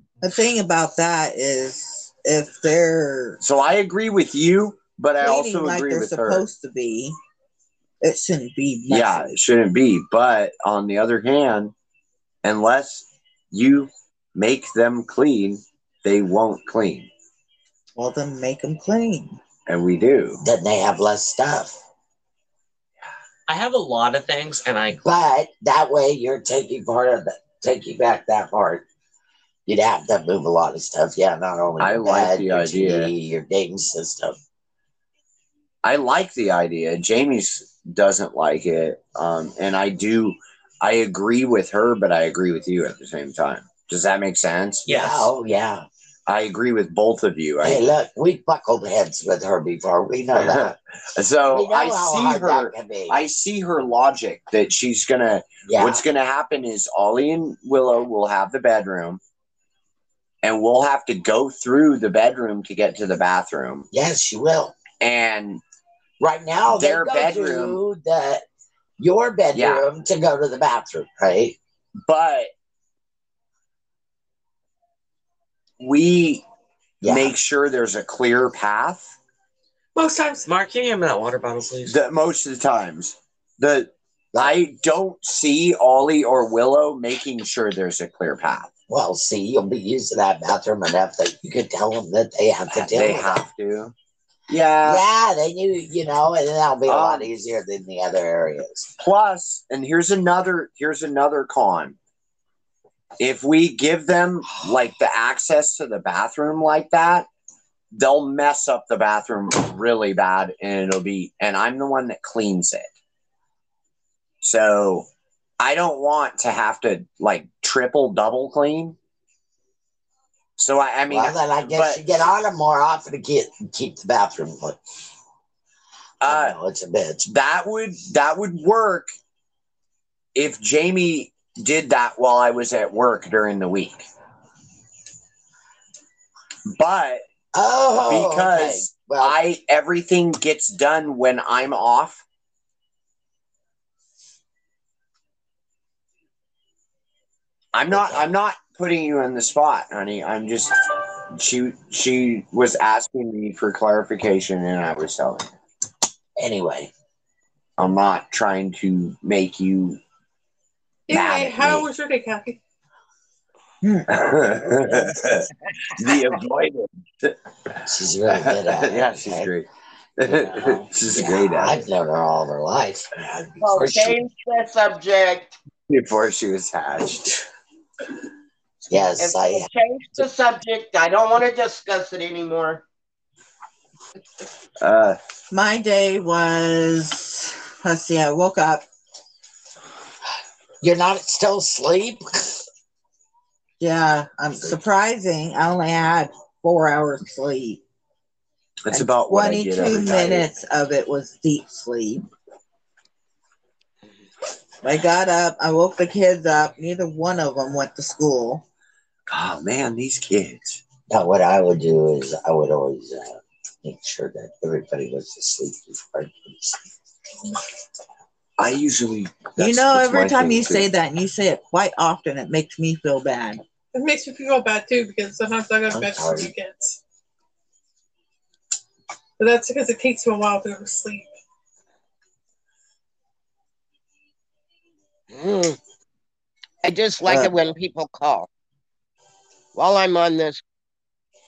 The thing about that is if they're So I agree with you, but I cleaning also like agree they're with her. supposed to be, it shouldn't be. messy. Yeah, it shouldn't be. But on the other hand, unless you make them clean, they won't clean. Well, then make them clean. And we do. Then they have less stuff, I have a lot of things, and I but that way you're taking part of the taking back that part. You'd have to move a lot of stuff. Yeah, not only I your like bed, the your idea. TV, your game system. I like the idea. Jamie's doesn't like it. Um, and I do, I agree with her, but I agree with you at the same time. Does that make sense? yes. Oh yeah. I agree with both of you. Hey, I, look, we buckled heads with her before. We know that. we so know I how see hard her. that can be. I see her logic that she's gonna. yeah. What's gonna happen is Ollie and Willow will have the bedroom, and we'll have to go through the bedroom to get to the bathroom. Yes, you will. And Right now, they Their go bedroom. to the your bedroom to go to the bathroom, right? but we Yeah. make sure there's a clear path. Most times Mark, can you hand me that water bottle, please? The most of the times, the I don't see Ollie or Willow making sure there's a clear path. Well, see, you'll be using that bathroom enough that you could tell them that they have to deal they with it. have to. Yeah. Yeah, they knew, you know, and that'll be a lot Um, easier than the other areas. Plus, and here's another here's another con. If we give them like the access to the bathroom like that, they'll mess up the bathroom really bad and it'll be and I'm the one that cleans it. So I don't want to have to like triple double clean. So I, I mean well, then I guess but- you get on them more often to get keep the bathroom clean. uh I know it's a bitch. that would that would work if Jamie did that while I was at work during the week. But Oh, Because okay. well, I everything gets done when I'm off. I'm not I'm not putting you on the spot, honey. I'm just she she was asking me for clarification and I was telling her. anyway, I'm not trying to make you Anyway, Nah, how me. was your day, Kathy? the avoidant. she's really good uh, at it. yeah, she's okay? great. Yeah. she's Yeah, great at I've known her all her life. Well, For sure. change the subject. it before she was hatched. Yes, If I we change the subject, I don't want to discuss it anymore. Uh, My day was, let's see, I woke up. You're not still asleep? Yeah, I'm surprising. I only had four hours sleep. that's And about what I did. 22 every night. minutes of it was deep sleep. I got up. I woke the kids up. Neither one of them went to school. Oh man, these kids. No, what I would do is I would always uh, make sure that everybody was asleep before I could sleep. I usually. you that's- know, that's every my time thing, you too. say that, and you say it quite often, it makes me feel bad. It makes me feel bad too because sometimes I go to I'm bed for tired. weekends. But that's because it takes me a while to go to sleep. Mm. I just like Uh, it when people call. While I'm on this,